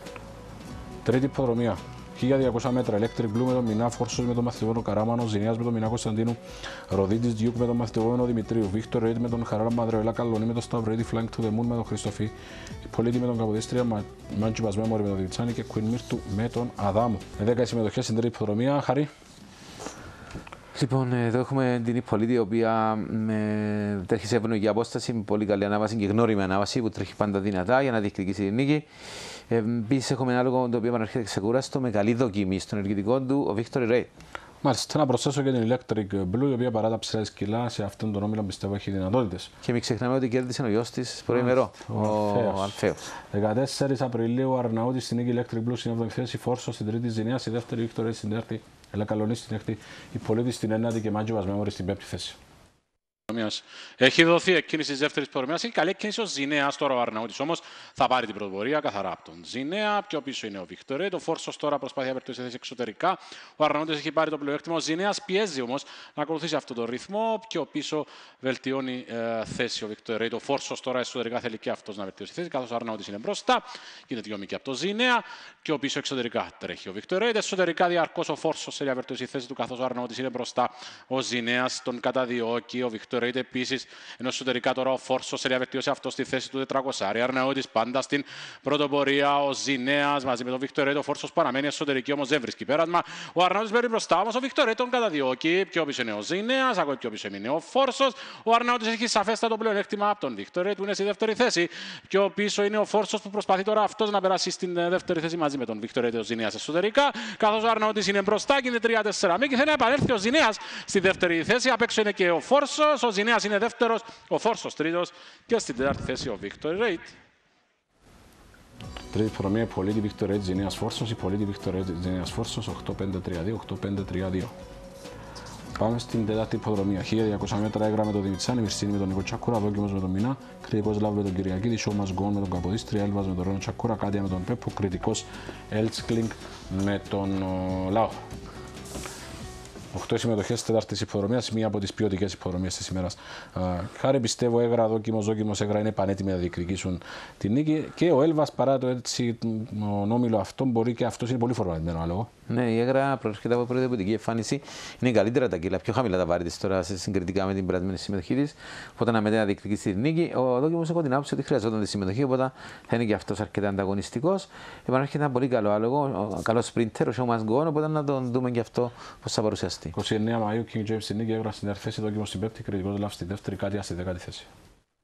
Τρίτη υποδρομία. 1200 μέτρα Electric Blue με τον Μινά Φόρσο με τον μαθητηγόνο Καράμανο, Ζηνία με τον Μινά Κωνσταντίνου, Ροδίτη Διούκ με τον μαθητηγόνο Δημητρίου, Βίκτορ Ρέιτ με τον Χαράλα Μαδρεολά Καλονί με τον Σταυρέτη Flank to the Moon με τον Χριστοφή, η Πολίτη με τον Καποδίστρια, Μάντζι Πασμέμορη με τον Διτσάνη και Queen Μύρτου με τον Αδάμου. 10 συμμετοχέ στην τρίτη υποδρομία, Χαρή. Λοιπόν, εδώ έχουμε την Υπολίτη, η οποία με... τρέχει σε ευνοϊκή απόσταση, με πολύ καλή ανάβαση και γνώριμη ανάβαση που τρέχει πάντα δυνατά για να διεκδικήσει την νίκη. Επίσης, έχουμε ένα άλλο το οποίο αναρχείται ξεκούραστο με καλή δοκιμή στον ενεργητικό του, ο Βίκτορ Ρέι. Μάλιστα, να προσθέσω και την Electric Blue, η οποία παρά τα ψηλά σκυλά σε αυτόν τον όμιλο πιστεύω έχει δυνατότητες. Και μην ξεχνάμε ότι κέρδισε ο γιος της προημερό, ο, ο Αλφαίος. 14 Απριλίου, ο Αρναούτης στην νίκη Electric Blue στην 7η θέση, Φόρσο στην τρίτη Ζηνία, στη δεύτερη Βίκτορ Ρέι στην τέταρτη, Ελακαλονή στην έκτη, η Πολίτη στην ένατη και Μάντζο Βασμέμορη στην πέμπτη θέση. Έχει δοθεί εκκίνηση της δεύτερης πορεία. Έχει καλή εκκίνηση ο Ζηνέα τώρα ο Αρναούτης. Όμως θα πάρει την πρωτοβορία καθαρά από τον Ζηνέα. Πιο πίσω είναι ο Βικτορέ. Το Φόρσος τώρα προσπαθεί να περτώσει θέση εξωτερικά. Ο Αρναούτης έχει πάρει το πλεονέκτημα. Ο Ζηνέα πιέζει όμως να ακολουθήσει αυτό το ρυθμό. Πιο πίσω βελτιώνει ε, θέση ο Βικτορέ. Το Φόρσος τώρα εσωτερικά θέλει και αυτός να βελτιώσει θέση. Καθώς ο Αρναούτης είναι μπροστά. Γίνεται δυο μήκη από το Ζηνέα. Και ο πίσω εξωτερικά τρέχει ο Βικτορέ. Εσωτερικά διαρκώς ο Φόρσος θέλει να βελτιώσει θέση του καθώς ο Αρναούτης είναι μπροστά. Ο Ζηνέα τον καταδιώκει. Ο Βικτορέ Victor επίσης. Ενώ εσωτερικά τώρα ο Φόρσος σε διαβελτίωσε αυτό στη θέση του 400. Αρναούτης πάντα στην πρωτοπορία. Ο Ζηνέας μαζί με τον Victor Ο Φόρσος παραμένει εσωτερική όμως δεν βρίσκει πέρασμα. Ο Αρναούτης παίρνει μπροστά όμως. Ο Victor τον καταδιώκει. Πιο πίσω είναι ο Ζηνέας. Ακόμη πιο πίσω είναι ο Φόρσος. Ο Αρναούτης έχει σαφέστατο πλεονέκτημα από τον Victor που είναι στη δεύτερη θέση. Πιο πίσω είναι ο Φόρσος που προσπαθεί τώρα αυτός να περάσει στην δεύτερη θέση μαζί με τον Victor ο Ζηνέας εσωτερικά. Καθώς ο Αρναούτης είναι μπροστά και είναι 3-4 και θέλει να επανέλθει ο Ζηνέας στη δεύτερη θέση. Απ' έξω είναι και ο Φόρσος. Ο Ζηνέα είναι δεύτερος. Ο Φόρσος τρίτος. Και στην τέταρτη θέση ο Victor Ρέιτ. Τρίτη προμήθεια η πολίτη Βίκτορ Ρέιτ Ζηνίας Φόρσος, η πολίτη Βίκτορ Ρέιτ Ζηνίας Φόρσος 8532-8532. Πάμε στην τέταρτη υποδρομία. 1200 μέτρα έγρα με τον Δημητσάνη, Μυρσίνη με τον Νίκο Τσακούρα, Δόκιμος με τον Μινά, Κριτικός Λάβ με τον Κυριακίδη, Σο Γκόν με τον Καποδίστρια, Έλβας με τον Ρόνο Τσακούρα, Κάτια με τον Πέπο, Κριτικός Έλτσκλινγκ με τον Λάο. 8 συμμετοχές τη τέταρτης υποδρομία, μία από τις ποιοτικέ υποδρομίε της ημέρας. Χάρη πιστεύω, έγρα δόκιμος, δόκιμος έγρα είναι πανέτοιμοι να διεκδικήσουν την νίκη και ο Έλβας παρά το έτσι νόμιλο αυτό μπορεί και αυτός είναι πολύ φορμαρισμένο άλογο. Ναι, η έγρα προέρχεται από προεδρευτική εμφάνιση. Είναι καλύτερα τα κιλά, πιο χαμηλά τα βάρη της τώρα σε συγκριτικά με την περασμένη συμμετοχή της. Οπότε να μετά διεκδικήσει την νίκη. Ο Δόκιμος έχω την άποψη ότι χρειαζόταν τη συμμετοχή, οπότε θα είναι και αυτός αρκετά ανταγωνιστικός. Επανέρχεται ένα πολύ καλό άλογο, καλός σπρίντερ, ο Σιώμα Γκόν, οπότε να τον δούμε και αυτό πώς θα παρουσιαστεί. 29 Μαου King James στην νίκη, έγρα στην θέση, Δόκιμο στην πέπτη, κριτικό λάβει στη δεύτερη, κάτι στη δέκατη θέση.